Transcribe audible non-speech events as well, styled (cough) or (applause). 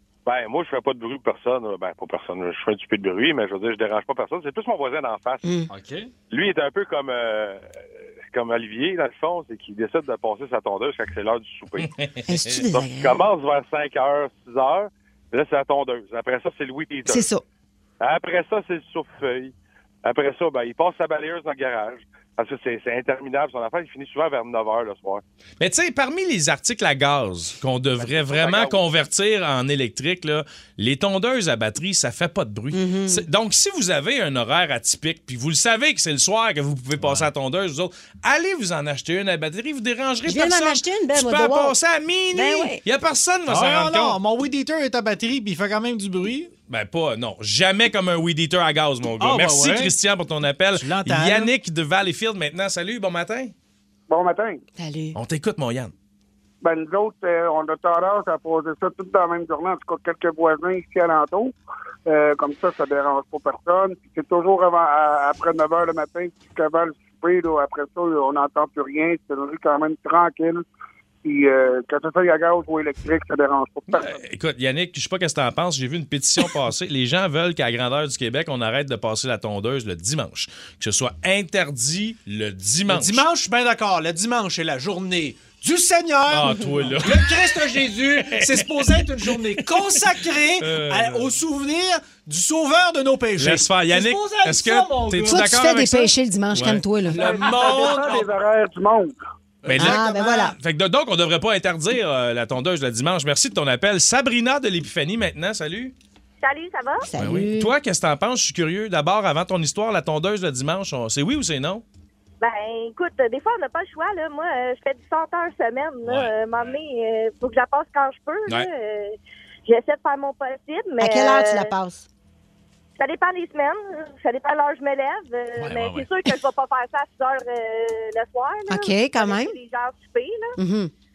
Ben, moi, je fais pas de bruit pour personne. Ben, pas personne. Je fais un petit peu de bruit, mais je veux dire, je dérange pas personne. C'est plus mon voisin d'en face. OK. Lui, il est un peu comme, euh, comme Olivier, dans le fond, c'est qu'il décide de passer sa tondeuse quand c'est l'heure du souper. (laughs) Donc, il commence vers 5 h, 6 h. Là, c'est la tondeuse. Après ça, c'est le weed eater. C'est ça. Après ça, c'est le souffle-feuille. Après ça, ben, il passe sa balayeuse dans le garage. Parce que c'est interminable. Son affaire, il finit souvent vers 9 h le soir. Mais tu sais, parmi les articles à gaz qu'on devrait vraiment convertir en électrique, là, les tondeuses à batterie, ça fait pas de bruit. Mm-hmm. Donc, si vous avez un horaire atypique, puis vous le savez que c'est le soir que vous pouvez passer à la tondeuse, vous autres, allez vous en acheter une à batterie, vous dérangerez Je viens personne. d'en acheter une, Ben, Tu peux en passer à minuit. Il Ben y a personne qui va s'en Ah, rendre non, compte. mon weed eater est à batterie, puis il fait quand même du bruit. Ben pas, non. Jamais comme un weed eater à gaz, mon gars. Ah, ben Merci, ouais. Christian, pour ton appel. Yannick de Valleyfield maintenant. Salut, bon matin. Bon matin. Salut. On t'écoute, mon Yann. Ben, nous autres, euh, on a tendance à poser ça tout dans la même journée, en tout cas quelques voisins ici alentour. Euh, comme ça, ça dérange pas personne. Puis c'est toujours avant, à- après 9 h le matin, jusqu'avant le souper. Là, après ça, on n'entend plus rien. C'est une rue quand même tranquille. Puis euh, que ce soit à gaz ou électrique, ça dérange pas personne. Écoute, Yannick, je sais pas qu'est-ce que t'en penses. J'ai vu une pétition (laughs) passer. Les gens veulent qu'à la grandeur du Québec, on arrête de passer la tondeuse le dimanche. Que ce soit interdit le dimanche. Le dimanche, je suis bien d'accord. Le dimanche, c'est la journée du Seigneur. Ah, toi, là. Le Christ Jésus, c'est supposé être une journée consacrée (laughs) Euh. à- au souvenir du sauveur de nos péchés. Laisse faire. Yannick, est-ce que ça, mon t'es-tu gars? Toi, tu d'accord fais avec des ça? péchés le dimanche, Ouais. calme-toi, là. Le Ça monde. dépend des horaires du monde. Ben, Ah, ben voilà. Fait que donc, on devrait pas interdire euh, la tondeuse le dimanche. Merci de ton appel. Sabrina de l'Épiphanie maintenant. Salut. Salut, ça va? Ben oui. Toi, qu'est-ce que t'en penses? Je suis curieux. D'abord, avant ton histoire, la tondeuse le dimanche, on- c'est oui ou c'est non? Ben, écoute, euh, des fois, on n'a pas le choix. Là. Moi, euh, je fais du 100 heures semaine. Là. Ouais. Euh, euh, faut que je la passe quand je peux. Ouais. Euh, J'essaie de faire mon possible. Mais, À quelle heure tu la passes? Ça dépend des semaines. Ça dépend de l'heure que je me lève. euh, Ouais, mais ouais, c'est ouais. sûr que je vais pas faire ça à 6 heures euh, le soir. Là, OK, quand même. Les gens souper, là. Mhm.